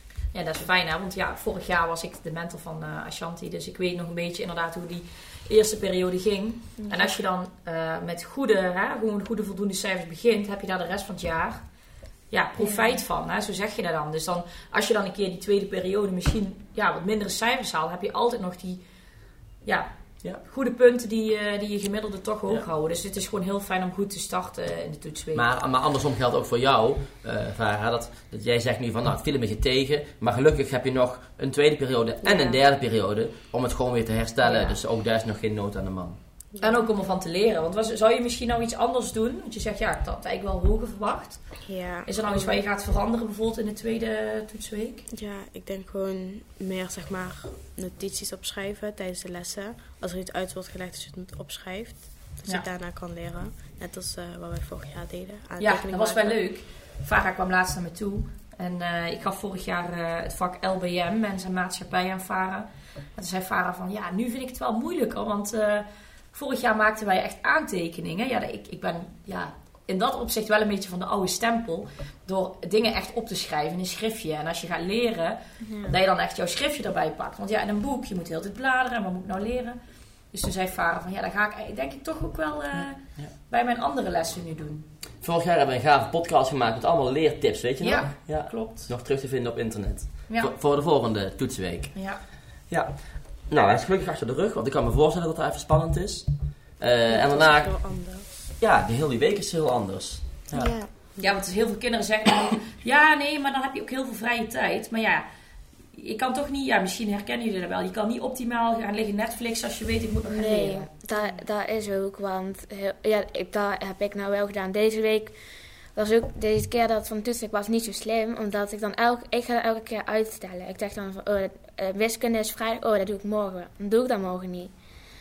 Ja, dat is fijn hè, want ja, vorig jaar was ik de mentor van eh, Ashanti, dus ik weet nog een beetje inderdaad hoe die eerste periode ging. En als je dan eh, met goede, hè, gewoon goede voldoende cijfers begint, heb je daar de rest van het jaar ja, profijt van, hè, zo zeg je dat dan. Dus dan, als je dan een keer die tweede periode misschien ja, wat mindere cijfers haalt, heb je altijd nog die ja, Ja. goede punten die, eh, die je gemiddelde toch hoog Ja. houden. Dus het is gewoon heel fijn om goed te starten in de toetsweek. Maar, maar andersom geldt ook voor jou, eh Farah, dat, dat jij zegt nu van, nou, het viel een beetje tegen. Maar gelukkig heb je nog een tweede periode en Ja. een derde periode om het gewoon weer te herstellen. Ja. Dus ook daar is nog geen nood aan de man. En ook om ervan te leren. Want was, zou je misschien nou iets anders doen? Want je zegt, ja, ik had eigenlijk wel hoger verwacht. Ja. Is er nou iets waar je gaat veranderen bijvoorbeeld in de tweede toetsweek? Ja, ik denk gewoon meer zeg maar notities opschrijven tijdens de lessen. Als er iets uit wordt gelegd, dat je het moet opschrijft. Dat je Ja. het daarna kan leren. Net als eh, wat wij vorig jaar deden. Ja, aantekeningen dat was wel maken. leuk. Vara kwam laatst naar me toe. En eh, ik gaf vorig jaar eh, het vak LBM, Mens en Maatschappij, aan Vara. En toen zei Vara van, ja, nu vind ik het wel moeilijker. Want eh, vorig jaar maakten wij echt aantekeningen. Ja, ik, ik ben ja, in dat opzicht wel een beetje van de oude stempel. Door dingen echt op te schrijven in een schriftje. En als je gaat leren, dat je dan echt jouw schriftje erbij pakt. Want ja, in een boek, je moet heel dit bladeren. En wat moet ik nou leren? Dus toen zei Farah van ja, dan ga ik denk ik toch ook wel eh, Ja. bij mijn andere lessen nu doen. Vorig jaar hebben we een gave podcast gemaakt met allemaal leertips, weet je Ja, nog? Ja. Klopt. Nog terug te vinden op internet. Ja. Voor, voor de volgende toetsweek. ja. Ja. Nou, hij is gelukkig achter de rug, want ik kan me voorstellen dat het even spannend is. Eh, en daarna, Heel anders. ja, de hele week is heel anders. Ja. Ja. Ja, want dus heel veel kinderen zeggen dan, ja, nee, maar dan heb je ook heel veel vrije tijd. Maar ja, je kan toch niet, ja, misschien herkennen jullie dat wel. Je kan niet optimaal gaan liggen Netflix als je weet, ik moet nog gaan Nee, leren. dat, dat is ook, want heel- ja, ik, dat heb ik nou wel gedaan. Deze week was ook, deze keer dat het van toetsen was niet zo slim, omdat ik dan elke, ik ga elke keer uitstellen. Ik dacht dan van, oh, dat- eh, wiskunde is vrijdag, oh, dat doe ik morgen. Dan doe ik dat morgen niet.